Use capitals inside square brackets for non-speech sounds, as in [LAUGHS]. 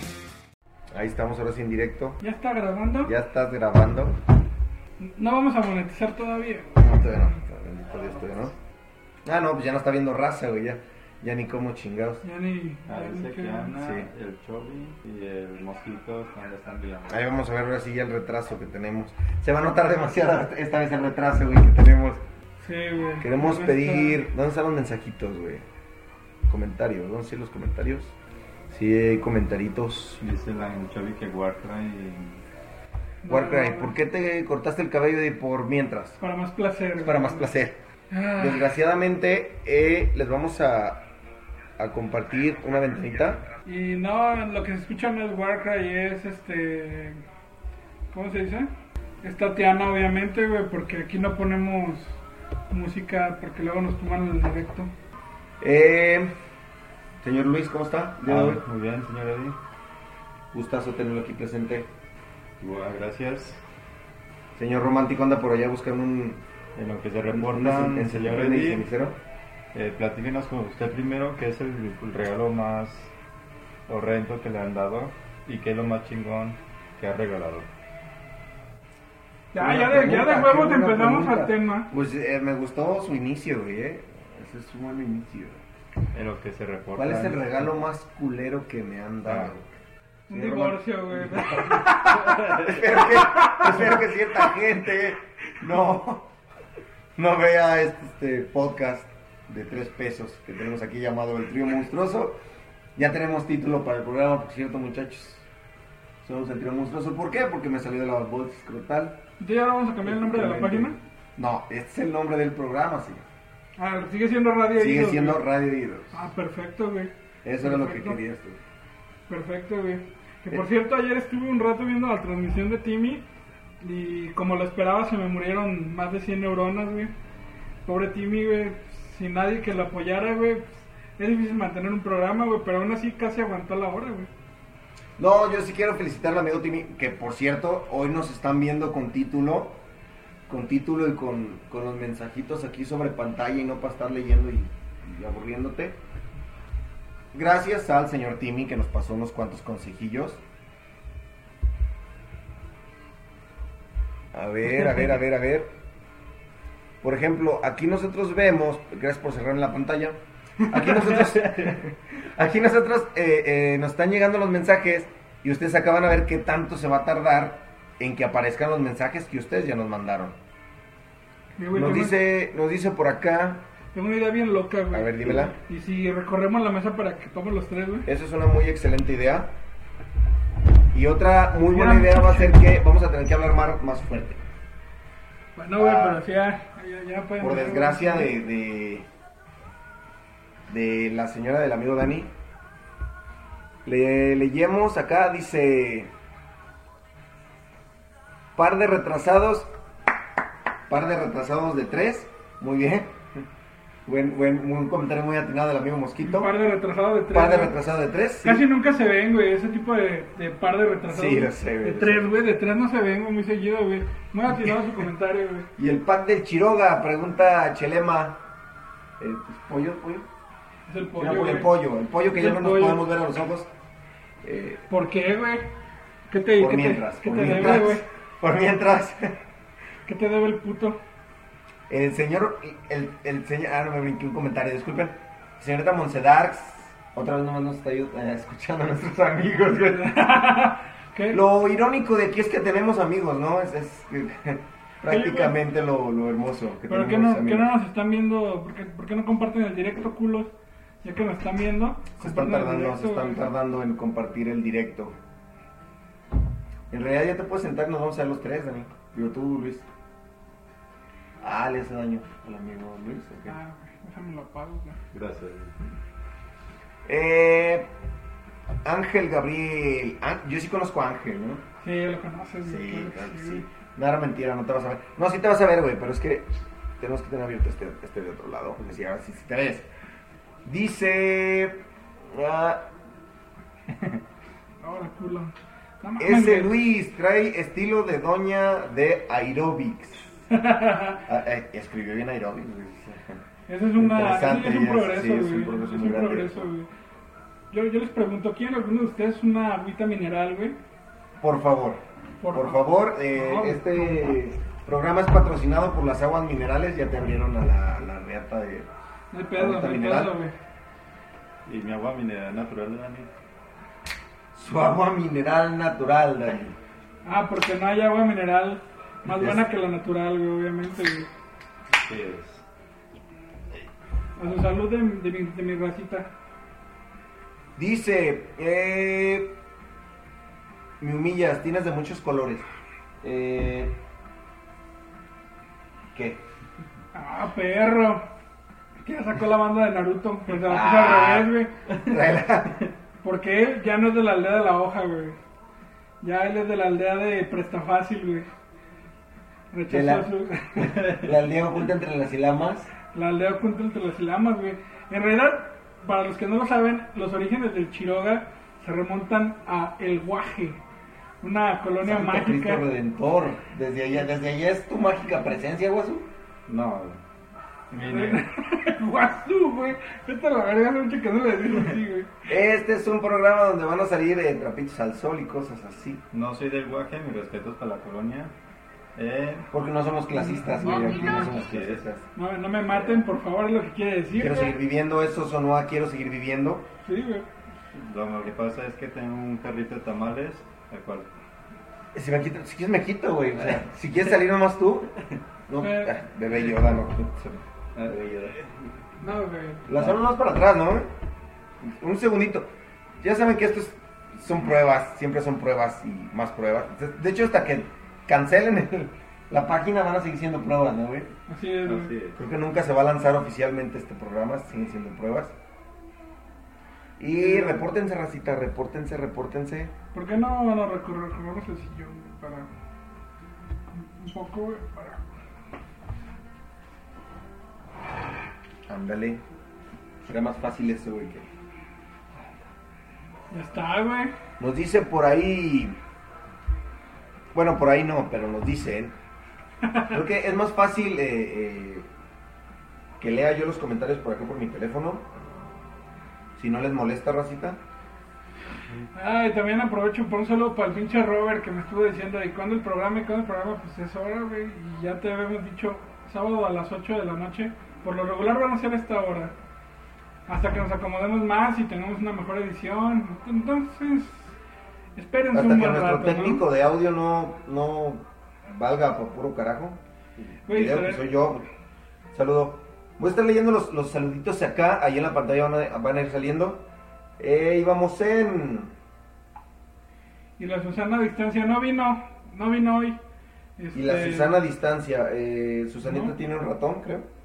Ahí estamos ahora sí en directo. ¿Ya está grabando? Ya estás grabando. No vamos a monetizar todavía. No, todavía no. Bendito Dios, todavía no. Ah, no, pues ya no está viendo raza, güey. Ya, ya ni como chingados. Ya ni. ya Ahí ni Ah, dice qué- que Ana, Sí. el Chobi y el Mosquito están bastante bien. Ahí vamos a ver ahora sí ya el retraso que tenemos. Se va a notar demasiado esta vez el retraso, güey, que tenemos. Sí, güey. Queremos Ya pedir. ¿Dónde están los mensajitos, güey? Comentarios, ¿dónde están los comentarios? Sí, hay comentaritos. Dice la el Chobi que Warcry está. Warcry, ¿por qué te cortaste el cabello de por mientras? Para más placer. Para más placer. Ah, Desgraciadamente, eh, les vamos a, a compartir una ventanita. y no, lo que se escucha no es Warcry, es este. ¿Cómo se dice? Es Tatiana, obviamente, güey, porque aquí no ponemos música porque luego nos toman el directo. Eh, señor Luis, ¿cómo está? y. Ah, muy bien, señor Eddie. Gustazo tenerlo aquí presente. Bueno, gracias. Señor Romántico anda por allá buscando un... En lo que se un- reportan, un señor cenicero, un Eddie, cenicero. eh, platíquenos con usted primero qué es el, el regalo más horrendo que le han dado y qué es lo más chingón que ha regalado. Ya, Buena ya, de, ya pregunta, de huevos qué buena empezamos pregunta. al tema. Pues eh, me gustó su inicio, güey, eh. Ese es un buen inicio. En lo que se reporta. ¿Cuál es el regalo más culero que me han dado? Un Señor divorcio, güey. espero, que, espero que cierta gente no, no vea este, este podcast de tres pesos que tenemos aquí llamado El Trío Monstruoso. Ya tenemos título para el programa, por cierto, muchachos. Somos El Trío Monstruoso. ¿Por qué? Porque me salió de la bolsa escrotal. Entonces, ¿Ya ahora vamos a cambiar el nombre de la página? No, este es el nombre del programa, señor. Ah, sigue siendo Radio Sigue Idos, siendo güey. Radio Idos. Ah, perfecto, güey. Eso era lo que perfecto. querías tú. Perfecto, güey. Que Eh. por cierto, ayer estuve un rato viendo la transmisión de Timmy y como lo esperaba se me murieron más de 100 neuronas, güey. Pobre Timmy, güey. Sin nadie que lo apoyara, güey. pues, Es difícil mantener un programa, güey, pero aún así casi aguantó la hora, güey. No, yo sí quiero felicitar al amigo Timmy, que por cierto, hoy nos están viendo con título, con título y con, con los mensajitos aquí sobre pantalla y no para estar leyendo y, y aburriéndote. Gracias al señor Timmy que nos pasó unos cuantos consejillos. A ver, a ver, a ver, a ver. Por ejemplo, aquí nosotros vemos, gracias por cerrar la pantalla. Aquí nosotros, aquí nosotros eh, eh, nos están llegando los mensajes y ustedes acaban a ver qué tanto se va a tardar en que aparezcan los mensajes que ustedes ya nos mandaron. Sí, güey, Nos tengo- dice, nos dice por acá, Tengo una idea bien loca, a güey. ver, dímela. Y si recorremos la mesa para que tomen los tres, güey. Esa es una muy excelente idea. Y otra muy buena Mira. idea va a ser que vamos a tener que hablar mar- más fuerte. Bueno, güey, Ah. pero sí, ya, ya, ya pueden- Por desgracia de, de, de la señora del amigo Dani. Le leemos acá, dice... Par de retrasados. Par de retrasados de tres. Muy bien. Buen, buen, un comentario muy atinado del amigo Un Mosquito. par de retrasados de tres. Par de güey. retrasados de tres. sí. Casi nunca se ven, güey, ese tipo de, de par de retrasados. Sí, lo sé, güey, De lo sé. tres, güey, de tres no se ven, güey, muy seguido, güey. Muy atinado su comentario, güey. Y el pack del Chiroga, pregunta Chelema. Eh, pues, ¿Pollo? ¿Pollo? Es el Era pollo, pollo, güey. el pollo, el pollo que ya El no nos pollo. podemos ver a los ojos. Eh, ¿Por qué, güey? ¿Qué te, por qué te- mientras, qué por te mientras. debe, güey? Por mientras. ¿Qué te debe [LAUGHS] el puto? El señor, el, el señor, ah, no me brinqué un comentario, disculpen. Señorita Monsedarks, otra vez nomás nos está ayud- eh, escuchando a nuestros amigos. güey. ¿Qué? Lo irónico de aquí es que tenemos amigos, ¿no? Es, es [LAUGHS] prácticamente lo, lo hermoso que ¿Pero qué tenemos no, qué amigos. no nos están viendo? ¿Por qué, por qué no comparten el directo, culos? Ya que nos están viendo. Se están comparten el tardando, se directo, están güey. tardando en compartir el directo. En realidad ya te puedes sentar, nos vamos a ver los tres, Dani. Digo tú, Luis. Ah, le hace daño al amigo Luis. ok. Ah, güey, déjame lo apago, güey. Gracias. Eh, Ángel Gabriel. Á- yo sí conozco a Ángel, ¿no? Sí, ya lo conoces, güey, Sí, claro claro que que sí, sí. güey. No era mentira, no te vas a ver. No, sí te vas a ver, güey, pero es que tenemos que tener abierto este, este de otro lado. porque si ahora sí, sí te ves. Dice. ah, Ahora, culo. No mames, Ese güey. Luis trae estilo de doña de aerobics. Ah, eh, escribió bien aerobics. güey. Eso es, una, eso Interesante, es un ya, progreso, sí, es un güey, progreso es muy un grande. progreso, güey. Yo, yo les pregunto, ¿quieren alguno de ustedes una agüita mineral, güey? Por favor. Por, Por favor, eh, favor. este programa es patrocinado por las aguas minerales. Ya te abrieron a la, la reata de. No hay pedo, ¿Agüita no hay mineral? pedo, güey. Y mi agua mineral natural de Dani. Su [LAUGHS] agua mineral natural, Dani. Ah, porque no hay agua mineral más Es- buena que la natural, güey, obviamente, güey. Sí, es. A su salud de, de mi, de mi racita. Dice, eh, me humillas, tienes de muchos colores. Eh, [LAUGHS] ¿Qué? Ah, perro. Que ya sacó la banda de Naruto, pues se la puso Ah. al revés, güey. Tráela. Porque él ya no es de la aldea de la hoja, güey. Ya él es de la aldea de Presta Fácil, güey. De Rechazó la, su... la aldea oculta entre las ilamas. la aldea contra entre las ilamas, güey. En realidad, para los que no lo saben, los orígenes del Chiroga se remontan a El Guaje, una colonia Santo mágica. Cristo Redentor. Desde allá, desde allá es tu mágica presencia, Guasu. No, [LAUGHS] vine. Guazú, güey. Esta la verga hace mucho que no le decimos así, güey. Este es un programa donde van a salir eh, trapitos al sol y cosas así. No soy del guaje, mis respetos para la colonia. Eh, Porque no somos clasistas, güey. Aquí no somos clasistas. No, no me maten, por favor, es lo que quiere decir. Quiero güey. seguir viviendo, eso sonó a quiero seguir viviendo. Sí, güey. lo que pasa es que tengo un carrito de tamales, el cual Si, me quito- si quieres me quito, güey. O sea, si quieres salir nomás tú. No, Eh. ah, bebé Yoda, no. eh, Bebé Yoda. No, güey. La zona más para atrás, ¿no? Un segundito. Ya saben que esto es- son pruebas, siempre son pruebas y más pruebas. De- De hecho, hasta que cancelen el- la página van a seguir siendo pruebas, ¿no, güey? Así es, güey. así es. Creo que nunca se va a lanzar oficialmente este programa, siguen siendo pruebas. Y repórtense, racita, repórtense, repórtense. ¿Por qué no van a recorrer recorremos el sillón güey, para un poco güey, para Ándale. Será más fácil eso, güey. que- ya está, güey. Nos dice por ahí. Bueno, por ahí no, pero nos dicen. Creo que es más fácil eh, eh, que lea yo los comentarios por acá por mi teléfono. Si no les molesta, racita. Ay, también aprovecho por un saludo para el pinche Robert que me estuvo diciendo de cuándo el programa y cuándo el programa, pues es hora, güey. Y ya te habíamos dicho sábado a las 8 de la noche. Por lo regular van a ser esta hora. Hasta que nos acomodemos más y tengamos una mejor edición. Entonces, espérense Hasta un que buen nuestro rato, técnico ¿no? de audio no, no valga por puro carajo. Güey, Creo se que ve- soy yo. Saludo. Voy a estar leyendo los, los saluditos acá. Ahí en la pantalla van a, van a ir saliendo. Eh, íbamos en. Y la Susana a distancia no vino, no vino hoy. Y la Este, Susana a distancia. Eh, Susanita No. tiene un ratón, creo.